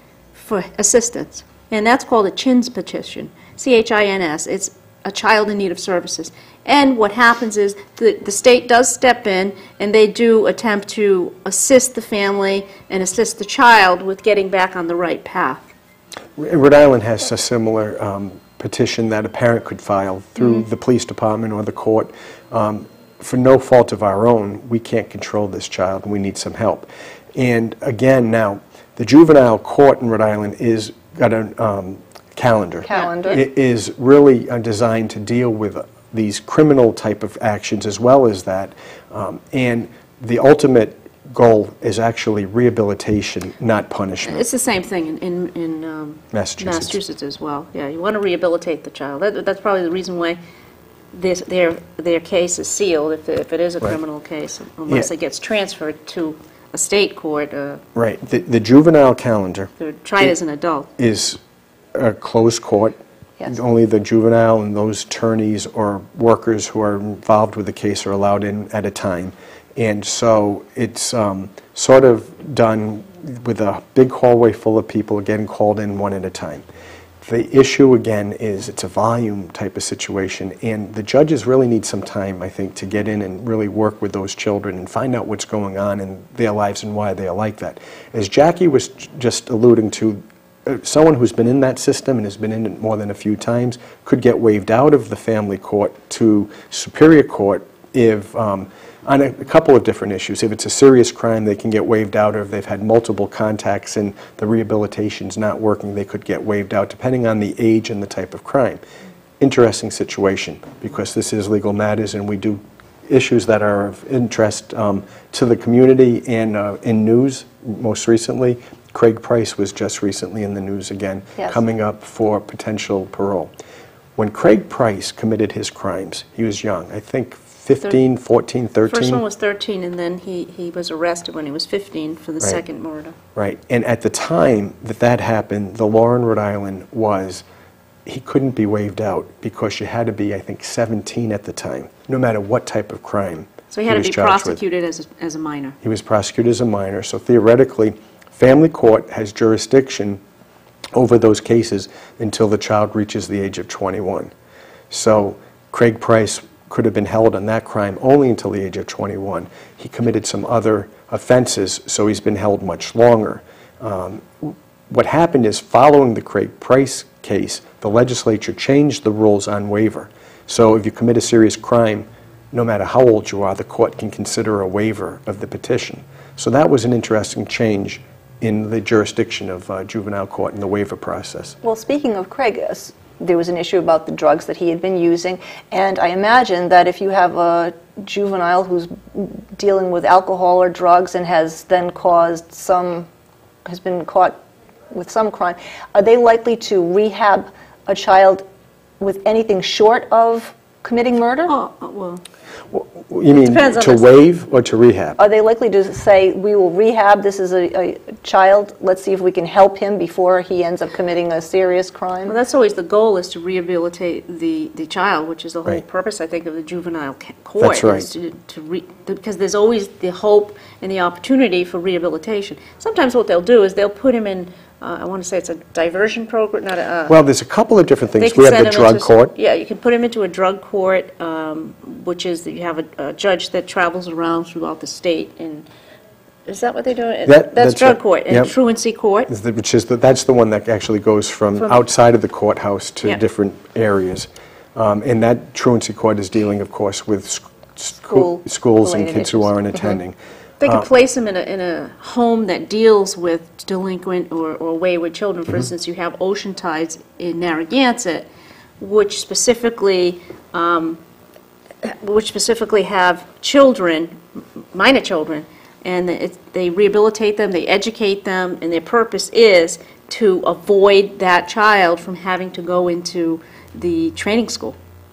for assistance, and that's called a CHINS petition, C-H-I-N-S. It's a child in need of services. And what happens is the, the state does step in and they do attempt to assist the family and assist the child with getting back on the right path. Rhode Island has a similar um, petition that a parent could file through the police department or the court. Um, For no fault of our own, we can't control this child, and we need some help. And again, now, the juvenile court in Rhode Island is, got a um, calendar. Calendar. It is really uh, designed to deal with these criminal type of actions as well as that. Um, And the ultimate goal is actually rehabilitation, not punishment. It's the same thing in, in, in um, Massachusetts. Massachusetts as well. Yeah, you want to rehabilitate the child. That, that's probably the reason why this, their, their case is sealed, if, if it is a Right. criminal case, unless Yeah. it gets transferred to a state court, uh, Right. The the juvenile calendar they're tried as an adult. is a closed court. Yes. Only the juvenile and those attorneys or workers who are involved with the case are allowed in at a time. And so it's um, sort of done with a big hallway full of people getting called in one at a time. The issue, again, is it's a volume type of situation, and the judges really need some time, I think, to get in and really work with those children and find out what's going on in their lives and why they are like that. As Jackie was just alluding to, uh, someone who's been in that system and has been in it more than a few times could get waived out of the family court to Superior Court if, um, on a a couple of different issues. If it's a serious crime, they can get waived out, or if they've had multiple contacts and the rehabilitation's not working, they could get waived out, depending on the age and the type of crime. Interesting situation, because this is legal matters, and we do issues that are of interest um, to the community and uh, in news, most recently. Craig Price was just recently in the news again, Yes. coming up for potential parole. When Craig Price committed his crimes, he was young, I think 15, 14, 13. First one was 13, and then he, he was arrested when he was 15 for the Right. second murder. Right, and at the time that that happened, the law in Rhode Island was, he couldn't be waived out because you had to be, I think, 17 at the time, no matter what type of crime So he had was to be with. prosecuted as, a- as a minor. He was prosecuted as a minor, so theoretically, family court has jurisdiction over those cases until the child reaches the age of 21. So Craig Price could have been held on that crime only until the age of 21. He committed some other offenses, so he's been held much longer. Um, What happened is, following the Craig Price case, the legislature changed the rules on waiver. So if you commit a serious crime, no matter how old you are, the court can consider a waiver of the petition. So that was an interesting change in the jurisdiction of uh, juvenile court and the waiver process. Well, speaking of Craig, uh, there was an issue about the drugs that he had been using, and I imagine that if you have a juvenile who's dealing with alcohol or drugs and has then caused some, has been caught with some crime, are they likely to rehab a child with anything short of committing murder? Oh, well, You mean depends on to the- waive or to rehab? Are they likely to say, we will rehab, this is a, a child, let's see if we can help him before he ends up committing a serious crime? well, that's always the goal, is to rehabilitate the, the child, which is the whole Right. purpose, I think, of the juvenile ca- court. That's right. is to, to re, because there's always the hope and the opportunity for rehabilitation. Sometimes what they'll do is they'll put him in, uh, I want to say it's a diversion program, not a, uh, Well, there's a couple of different They things. can We have send the him drug into- court. Yeah, you can put him into a drug court, um, which is, that you have a a judge that travels around throughout the state, and, is that what they do? That- That's drug right. court, and Yep. truancy court. Is the- Which is, the- that's the one that actually goes from From- outside of the courthouse to Yeah. different areas. Um, And that truancy court is dealing, of course, with sc- School scho- schools and related kids who issues. aren't attending. They Uh, could place them in a, in a home that deals with delinquent or or wayward children. Mm-hmm. For instance, you have Ocean Tides in Narragansett, which specifically, um, which specifically have children, minor children, and it- they rehabilitate them, they educate them, and their purpose is to avoid that child from having to go into the training school.